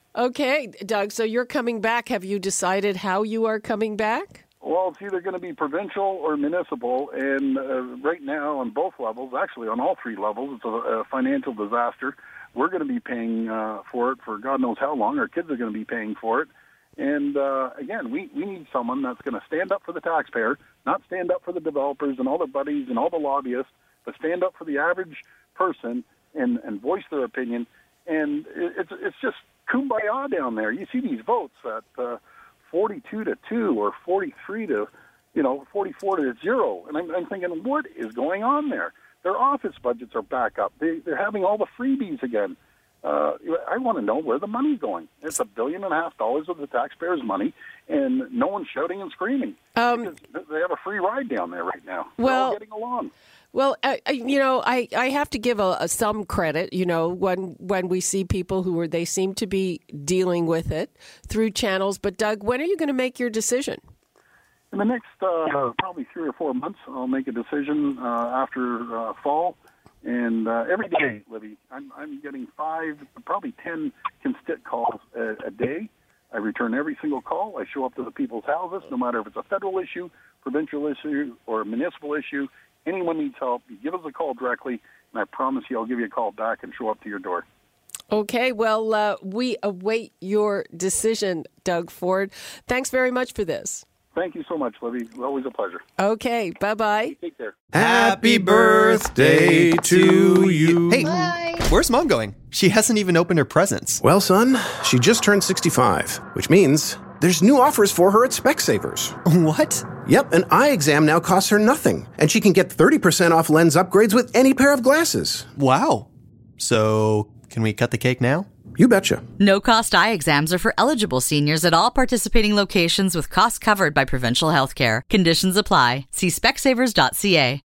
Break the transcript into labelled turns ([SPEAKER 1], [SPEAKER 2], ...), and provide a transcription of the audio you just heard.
[SPEAKER 1] Okay, Doug, so you're coming back. Have you decided how you are coming back?
[SPEAKER 2] Well, it's either going to be provincial or municipal, and uh, right now on both levels, actually on all three levels, it's a, a financial disaster. We're going to be paying uh, for it for God knows how long. Our kids are going to be paying for it, and uh, again, we we need someone that's going to stand up for the taxpayer, not stand up for the developers and all their buddies and all the lobbyists, but stand up for the average person and and voice their opinion. And it, it's it's just kumbaya down there. You see these votes at. Uh, 42 to 2 or 43 to you know 44 to 0 and I'm, I'm thinking what is going on there their office budgets are back up they, they're having all the freebies again uh, I want to know where the money's going. It's a billion and a half dollars of the taxpayers' money, and no one's shouting and screaming.
[SPEAKER 1] Um,
[SPEAKER 2] they have a free ride down there right now.
[SPEAKER 1] Well-
[SPEAKER 2] all getting along.
[SPEAKER 1] Well, I, I- you know, I, I have to give a, a some credit. You know, when when we see people who are they seem to be dealing with it through channels. But Doug, when are you going to make your decision?
[SPEAKER 2] In the next uh, probably three or four months, I'll make a decision uh, after uh, fall. And uh, every day, Libby, I'm, I'm getting five, probably ten constit calls a, a day. I return every single call. I show up to the people's houses, no matter if it's a federal issue provincial issue, or municipal issue, anyone needs help, you give us a call directly, and I promise you I'll give you a call back and show up to your door.
[SPEAKER 1] Okay, well, uh, we await your decision, Doug Ford. Thanks very much for this.
[SPEAKER 2] Thank you so much, Libby. Always a pleasure.
[SPEAKER 1] Okay, bye bye.
[SPEAKER 2] Take care.
[SPEAKER 3] Happy birthday to you. Hey, where's mom going? She hasn't even opened her presents.
[SPEAKER 4] Well, son, she just turned 65, which means there's new offers for her at Specsavers.
[SPEAKER 3] What?
[SPEAKER 4] Yep, an eye exam now costs her nothing, and she can get 30% off lens upgrades with any pair of glasses.
[SPEAKER 3] Wow. So, can we cut the cake now?
[SPEAKER 4] You betcha.
[SPEAKER 5] No cost eye exams are for eligible seniors at all participating locations with costs covered by provincial health care. Conditions apply. See specsavers.ca.